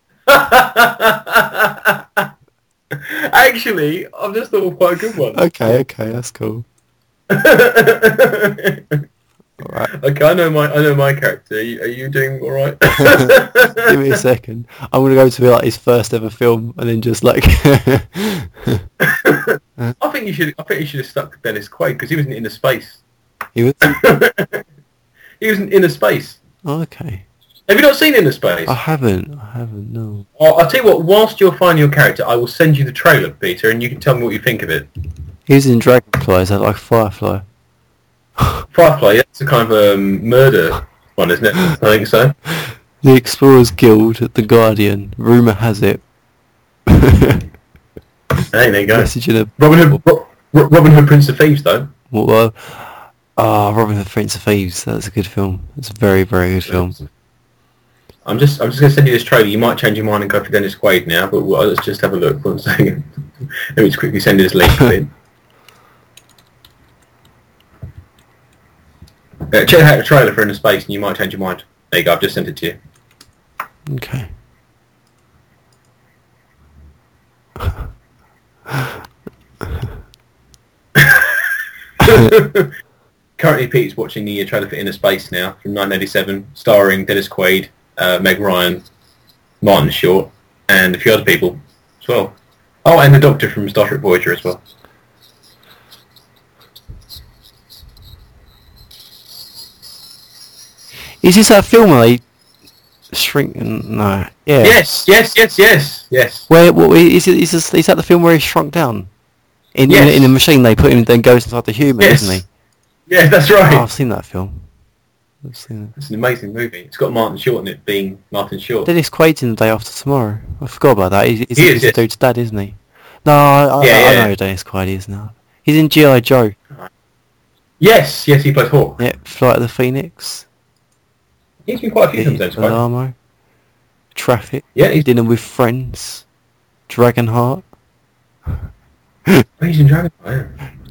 Actually, I've just thought of quite a good one. Okay, okay, that's cool. Alright. Okay, I know my I know my character. Are you, are you doing all right? Give me a second. I'm gonna go to be like his first ever film and then just like I think you should. I think you should have stuck with Dennis Quaid because he was in Inner Space. He was. He was in Inner Space. Oh, okay. Have you not seen Inner Space? I haven't. I haven't. No. Well, I'll tell you what, whilst you're finding your character, I will send you the trailer, Peter, and you can tell me what you think of it. He was in Dragonflies. I like Firefly. Firefly, that's a kind of um, murder one, isn't it? I think so. The Explorers Guild, The Guardian. Rumor has it. Hey, there you go. Message in a Robin Hood, Ro- Ro- Robin Hood, Prince of Thieves, though. What? Well, ah, Robin Hood, Prince of Thieves. That's a good film. It's a very, very good film. I'm just, I'm just going to send you this trailer. You might change your mind and go for Dennis Quaid now, but well, let's just have a look one second. Let me just quickly send you this link. in. Uh, check out the trailer for Inner Space, and you might change your mind. There you go. I've just sent it to you. Okay. Currently, Pete's watching the uh, trailer for Inner Space now from 1987, starring Dennis Quaid, uh, Meg Ryan, Martin Short, and a few other people as well. Oh, and the Doctor from Star Trek Voyager as well. Is this that film where they shrink? No. Yeah. Yes, yes, yes, yes, yes. Where what is it? Is, this, is that the film where he's shrunk down? In, in, Yes. in the machine, they put him, then goes inside the human, Yes. isn't he? Yeah, that's Oh, right. I've seen that film. I've seen It's an amazing movie. It's got Martin Short in it, being Martin it. Short. Dennis Quaid's in the day after tomorrow. I forgot about that. He's, he's, He is, he's the yeah. dude's dad, isn't he? No, I, Yeah, I, I yeah. know who Dennis Quaid is now. He's in G.I. Joe. Yes, yes, he plays Hawk. Yep, Flight of the Phoenix. He's been quite a few Beat times, Dennis Quaid. Palermo. Traffic. Yeah, he's- Dinner with Friends. Dragonheart. Oh, He's in Dragonheart. Yeah.